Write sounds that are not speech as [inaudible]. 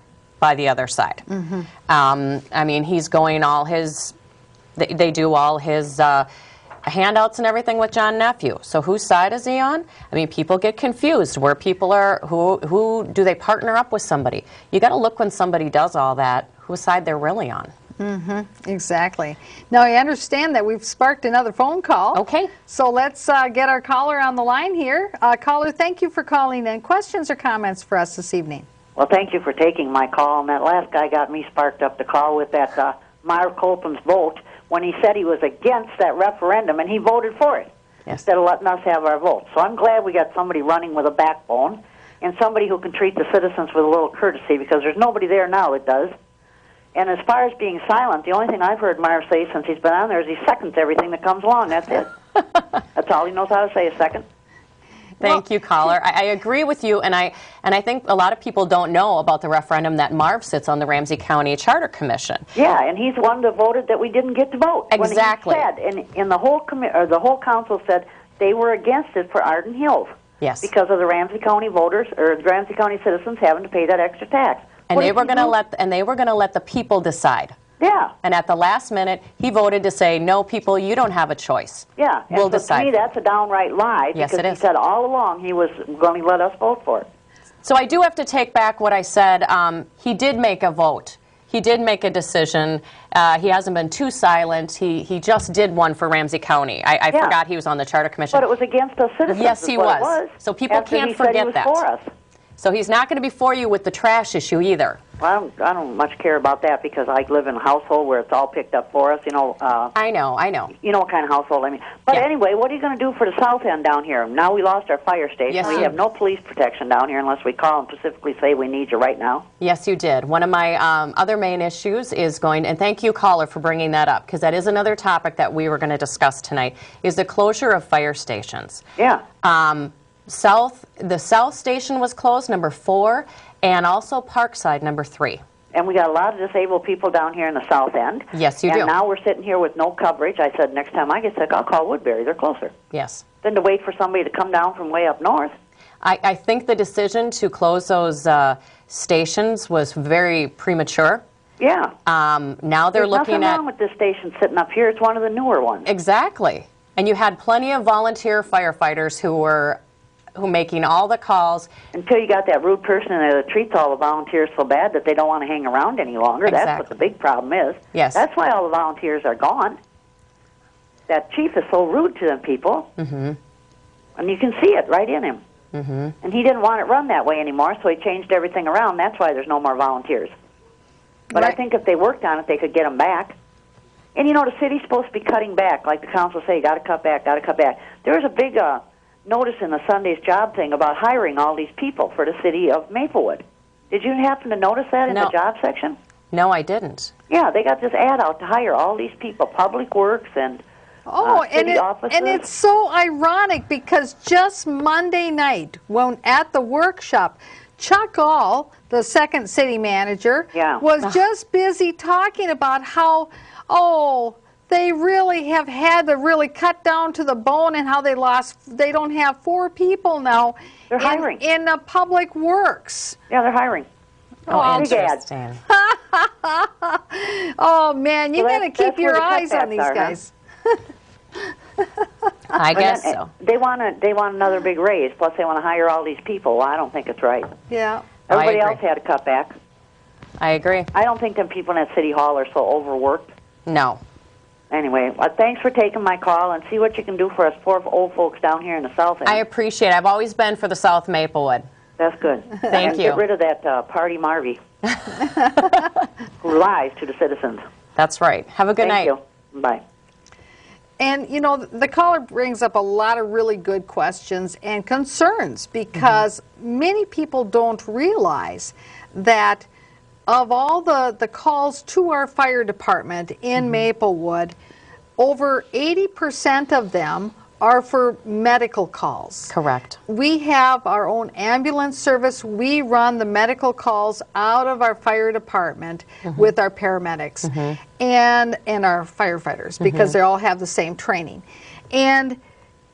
by the other side. Um, I mean, he's going all his they, they do all his uh, handouts and everything with John Nephew. So whose side is he on? I mean, people get confused where people are. Who who do they partner up with somebody? You got to look when somebody does all that, whose side they're really on. Exactly. Now, I understand that we've sparked another phone call. Okay. So let's uh, get our caller on the line here. Uh, caller, thank you for calling in. Questions or comments for us this evening? Well, thank you for taking my call. And that last guy got me sparked up to call with that uh, Meyer Colton's vote when he said he was against that referendum and he voted for it Yes. instead of letting us have our vote. So I'm glad we got somebody running with a backbone and somebody who can treat the citizens with a little courtesy because there's nobody there now that does. And as far as being silent, the only thing I've heard Meyer say since he's been on there is he seconds everything that comes along. That's it. That's all he knows how to say is second. Thank you, caller. I, I agree with you, and I and I think a lot of people don't know about the referendum that Marv sits on the Ramsey County Charter Commission. Yeah, and he's one that voted that we didn't get to vote. When he Exactly. said, and, and the whole commi- or the whole council said they were against it for Arden Hills. Yes. Because of the Ramsey County voters or the Ramsey County citizens having to pay that extra tax. And What they did were he going to do? let and they were going to let the people decide. Yeah. And at the last minute, he voted to say, "No, people, you don't have a choice. Yeah. we'll and so decide." To me, that's a downright lie. Yes, because it he is. said all along he was going to let us vote for it. So I do have to take back what I said. Um, he did make a vote. He did make a decision. Uh, he hasn't been too silent. He he just did one for Ramsey County. I, I Yeah. forgot he was on the Charter Commission. But it was against us citizens. Yes, is he what it was. So people after can't he said forget he was that. For us. so he's not going to be for you with the trash issue either. Well, I don't, I don't much care about that because I live in a household where it's all picked up for us. You know, uh, I know. I know. you know what kind of household I mean. But Yeah. anyway, what are you going to do for the south end down here? Now we lost our fire station. Yes, we you- have no police protection down here unless we call and specifically say we need you right now. Yes, you did. One of my um, other main issues is going, and thank you, caller, for bringing that up, because that is another topic that we were going to discuss tonight, is the closure of fire stations. Yeah. Um, South, the South Station was closed, number four, and also Parkside, number three. And we got a lot of disabled people down here in the south end. Yes, you and do. now we're sitting here with no coverage. I said next time I get sick, I'll call Woodbury. They're closer. Yes. Than to wait for somebody to come down from way up north. I, I think the decision to close those uh, stations was very premature. Yeah. Um, now they're There's looking nothing at. wrong with this station sitting up here. It's one of the newer ones. Exactly. And you had plenty of volunteer firefighters who were who making all the calls. Until you got that rude person in there that treats all the volunteers so bad that they don't want to hang around any longer. That's what Exactly. the big problem is. Yes. That's why all the volunteers are gone. That chief is so rude to them people. Mm-hmm. And you can see it right in him. Mm-hmm. And he didn't want it run that way anymore, so he changed everything around. That's why there's no more volunteers. But I Right. think if they worked on it, they could get them back. And you know, the city's supposed to be cutting back, like the council say, got to cut back, got to cut back. There was a big uh, notice in the Sunday's job thing about hiring all these people for the city of Maplewood. Did you happen to notice that in No. the job section? No, I didn't. Yeah, they got this ad out to hire all these people, public works and Oh, uh, city and, it, offices. and it's so ironic because just Monday night, when at the workshop, Chuck All, the second city manager, Yeah. was just busy talking about how, oh, they really have had to really cut down to the bone and how they lost, they don't have four people now They're in, hiring. in the public works. Um, yeah, they're hiring. Oh, big ad. [laughs] interesting. Oh, man, you Well, got to that's- that's keep your where the eyes on cutbacks these are, huh? guys. I And guess then, eh, so. They want to. They want another big raise. Plus, they want to hire all these people. Well, I don't think it's right. Yeah. I Everybody agree. else had a cutback. I agree. I don't think them people in that city hall are so overworked. No. Anyway, well, thanks for taking my call and see what you can do for us poor old folks down here in the south end. I appreciate it. I've always been for the South Maplewood. That's good. [laughs] Thank and you. Get rid of that uh, [laughs] party Marvy who lies to the citizens. That's right. Have a good Thank night. you. Bye. And you know, the caller brings up a lot of really good questions and concerns because many people don't realize that of all the, the calls to our fire department in Maplewood, over 80% of them are for medical calls. Correct. We have our own ambulance service. We run the medical calls out of our fire department with our paramedics and and our firefighters because they all have the same training. And